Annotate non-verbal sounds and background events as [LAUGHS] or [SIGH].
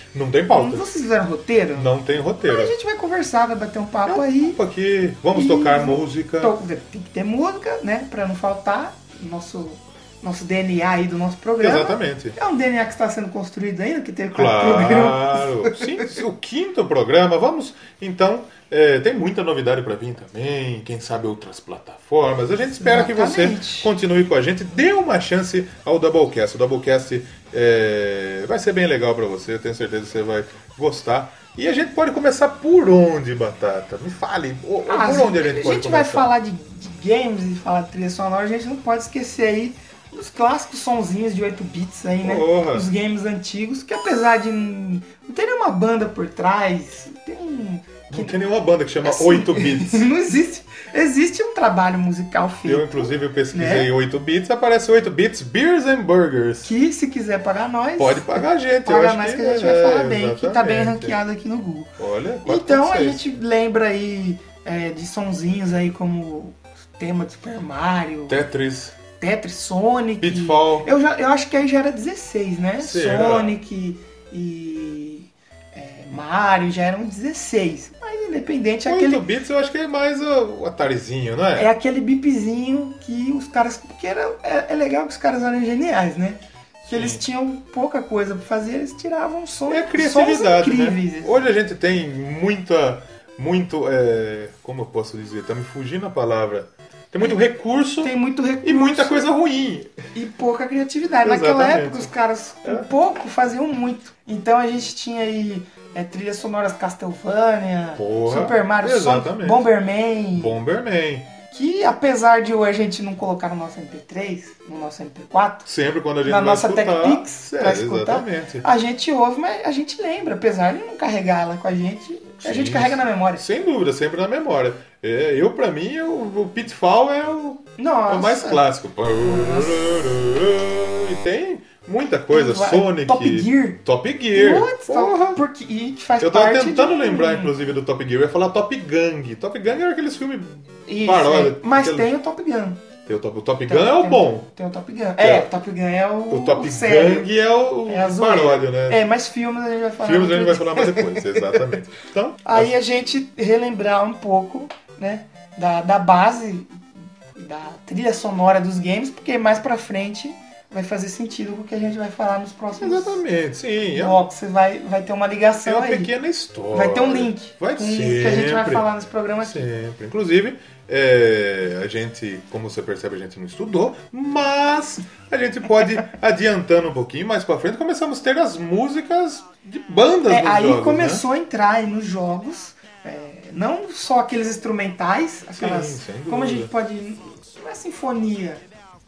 Não tem Não, pauta. vocês fizeram roteiro? Não tem roteiro. A gente vai conversar, vai bater um papo É um aí. papo aqui. Vamos E- tocar música. Então, tem que ter música, né? Pra não faltar nosso, nosso DNA aí do nosso programa. Exatamente. É um DNA que está sendo construído ainda, que teve quatro programas. Claro! Sim, o quinto programa, vamos. Então, é, tem muita novidade para vir também, quem sabe outras plataformas. A gente espera que Exatamente. você continue com a gente, dê uma chance ao Doublecast. O Doublecast é, vai ser bem legal para você, eu tenho certeza que você vai gostar. E a gente pode começar por onde, Batata? Me fale, o- Ah, por onde a gente pode começar? vai falar de, de games e falar de trilha sonora, a gente não pode esquecer aí os clássicos sonzinhos de 8 bits aí, né? Porra. Os games antigos, que apesar de n- não ter nenhuma banda por trás, tem um- Não tem nenhuma banda que chama Assim. [LAUGHS] 8 Bits. não existe, existe um trabalho musical feito. Eu, inclusive, eu pesquisei Né? 8 bits, aparece 8 bits, Beers and Burgers. Que se quiser pagar nós, Pode pagar a gente, eu paga acho nós que, que, a gente vai falar é, bem, que tá bem exatamente. ranqueado aqui no Google. Olha, quatro Então por a seis. gente lembra aí é, de sonzinhos aí como tema de Super Mario, Tetris, Tetris, Sonic. Pitfall, Eu, já, eu acho que aí já era 16, né? Será? Sonic e é, Mario já eram 16. Mas independente, é 8 aquele, bits eu acho que é mais o, o Atarizinho, não é é? aquele bipzinho que os caras. Porque era, é, é legal que os caras eram geniais, né? Que eles Sim. tinham pouca coisa pra fazer, eles tiravam som, É, a sons criatividade, incríveis. né? Hoje a gente tem muita, muito, é, como eu posso dizer, tá me fugindo a palavra. Tem muito recurso Tem muito recurso. e muita coisa ruim. e pouca criatividade. Naquela Exatamente. época, os caras com É. pouco faziam muito. Então a gente tinha aí é, trilhas sonoras Castlevania, Porra, Super Mario, Sonic, exatamente. Bomberman, Bomberman, que apesar de hoje a gente não colocar no nosso MP3, no nosso MP4, sempre quando a gente Na vai nossa escutar... TechPix, é, pra escutar. Exatamente. a gente ouve, mas a gente lembra, apesar de não carregar ela com a gente, a Sim. gente carrega na memória. Sem dúvida, sempre na memória. É, eu, pra mim, o, o Pitfall é o É Nossa, o mais clássico. E tem muita coisa. Vai- Sonic. Top Gear. Top Gear. Putz, Porra. tá- porque, e que faz Eu tava parte tentando de- lembrar, inclusive, do Top Gear. Eu ia falar Top Gang. Top Gang era aqueles filmes. Isso, paródia, é. Mas aquele- tem o Top Gun. Tem o Top, o Top Tem- Gun é o tem- bom. Tem o Top Gun. É. É, o Top Gun é o. O Top sério. Gang é o, o É a zoeira. paródia, né? É, mas filmes a gente vai falar. Filmes a gente outro vai falar [LAUGHS] mais depois, exatamente. Então, Aí a gente relembrar um pouco, né, da, da base, da trilha sonora dos games, porque mais pra frente vai fazer sentido com o que a gente vai falar nos próximos exatamente, sim. É, blocos. Você vai, vai ter uma ligação é uma aí. pequena história. Vai ter um link Vai com o que a gente vai sempre. falar nos programas aqui. Sempre. Inclusive, é, a gente, como você percebe, a gente não estudou, mas a [LAUGHS] gente pode, adiantando um pouquinho mais pra frente, começamos a ter as músicas de bandas É, nos aí jogos, né? começou a entrar aí nos jogos, é, não só aqueles instrumentais, aquelas. sem dúvida. como a gente pode. Não é sinfonia.